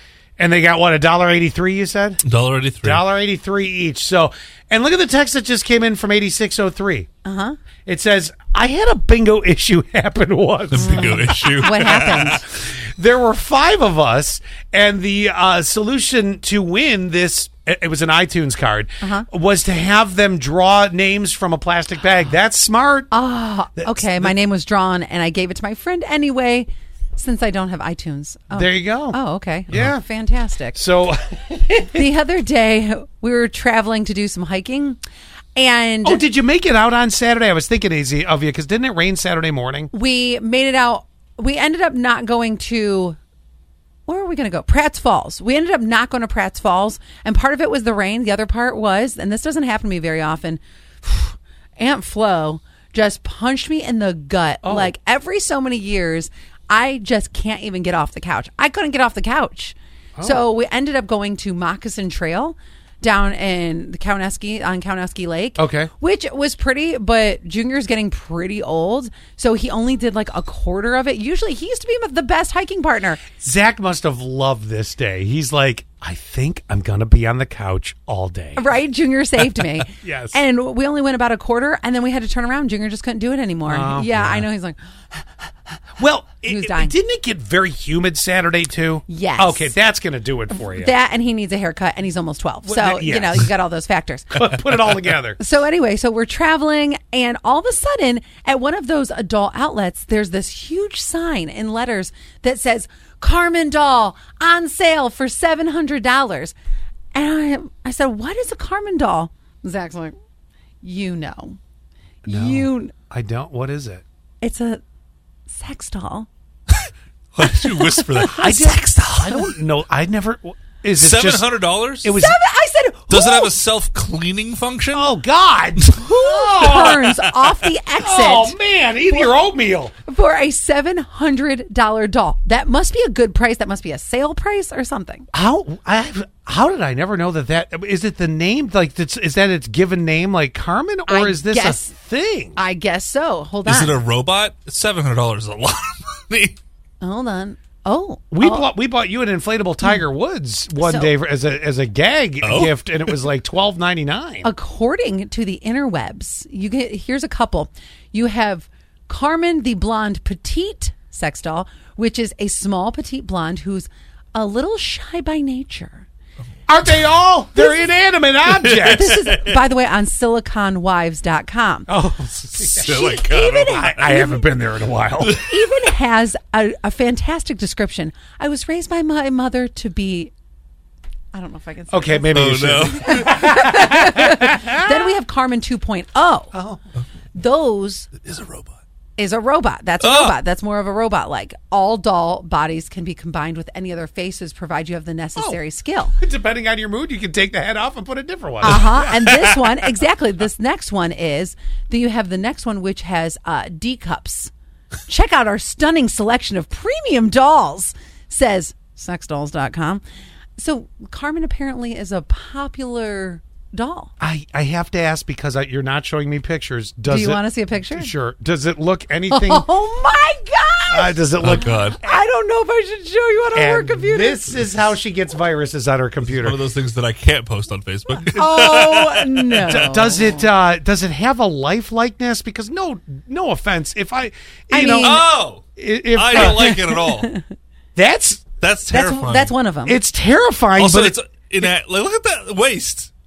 and they got what a dollar eighty three. You said Dollar eighty three. dollar eighty three each. So, and look at the text that just came in from eighty six oh three. Uh Uh-huh. huh. It says, "I had a bingo issue happen once." Bingo issue. What happened? there were five of us, and the uh, solution to win this. it- It was an iTunes card. Uh-huh. Was to have them draw names from a plastic bag. That's smart. Oh. Okay, my name was drawn, and I gave it to my friend anyway, since I don't have iTunes. Oh. There you go. Oh, okay. Yeah. Oh, fantastic. So, the other day, we were traveling to do some hiking, and oh, did you make it out on Saturday? I was thinking easy of you because didn't it rain Saturday morning? we made it out. We ended up not going to. Where are we going to go? Pratt's Falls. We ended up not going to Pratt's Falls, and part of it was the rain. The other part was, and this doesn't happen to me very often. Aunt Flo just punched me in the gut. Like every so many years, I just can't even get off the couch. I couldn't get off the couch. So we ended up going to Moccasin Trail down in the Kauneski on Kauneski Lake. Okay. Which was pretty, but Junior's getting pretty old. So he only did like a quarter of it. Usually he used to be the best hiking partner. Zach must have loved this day. He's like, I think I'm gonna be on the couch all day. Right? Junior saved me. Yes. And we only went about a quarter and then we had to turn around. Junior just couldn't do it anymore. Oh, yeah, I know. He's like, Well, it, was dying. didn't it get very humid Saturday too? Yes. Okay, that's gonna do it for you. that and he needs a haircut and he's almost 12 so that- you know yes. you got all those factors Put it all together. so anyway so we're traveling and all of a sudden at one of those adult outlets there's this huge sign in letters that says carmen doll on sale for $700 and i, I said what is a carmen doll zach's like you know you I don't. What is it? it's a sex doll Why did you whisper that? I sex doll. I don't know. I never. Is it Seven just- hundred dollars. It was. i said Does it who have a self cleaning function? Oh God. turns off the exit Oh man, eat your oatmeal. for a seven hundred dollar doll. That must be a good price. That must be a sale price or something. How I how did I never know that that is it the name like that's, is that its given name like Carmen or I is this guess- a thing? I guess so. Hold Is on. it a robot? Seven hundred dollars is a lot of money. Hold on. Oh, We oh, bought we bought you an inflatable Tiger Woods one So- day for, as a as a gag Oh. gift and it was like twelve ninety nine. according to the interwebs. You get here's a couple. You have Carmen the blonde petite sex doll, which is a small petite blonde who's a little shy by nature. Aren't they all? They're inanimate objects. This is, by the way, on siliconwives.com. oh, Silicone. I, I haven't been there in a while. even has a, a fantastic description. I was raised by my mother to be. I don't know if I can say. Okay, maybe you Oh should. no! Then we have Carmen 2.0. Oh. Those Is a robot. is a robot. That's a Oh. Ah. robot. That's more of a robot. Like all doll bodies can be combined with any other faces, provided you have the necessary Oh. skill. Depending on your mood, you can take the head off and put a different one. Uh huh. and this one, exactly. This next one is. Then you have the next one, which has uh, D cups. Check out our stunning selection of premium dolls, says sexdolls.com. So Carmen apparently is a popular doll. I, I have to ask because I, you're not showing me pictures. Does you it- wanna see a picture? Sure. Does it look anything? Oh my God! uh, does it Oh look? god! I don't know if I should show you on our And work computer. this is how she gets viruses on her computer. One of those things that I can't post on Facebook. oh no! D- Does it Oh. uh, does it have a life likeness? Because no no offense, if I you I know mean- oh, i- if I uh, don't like it at all. that's That's That's terrifying. that's one of them. it's terrifying. Also, but it's in that. Like, look at that waist.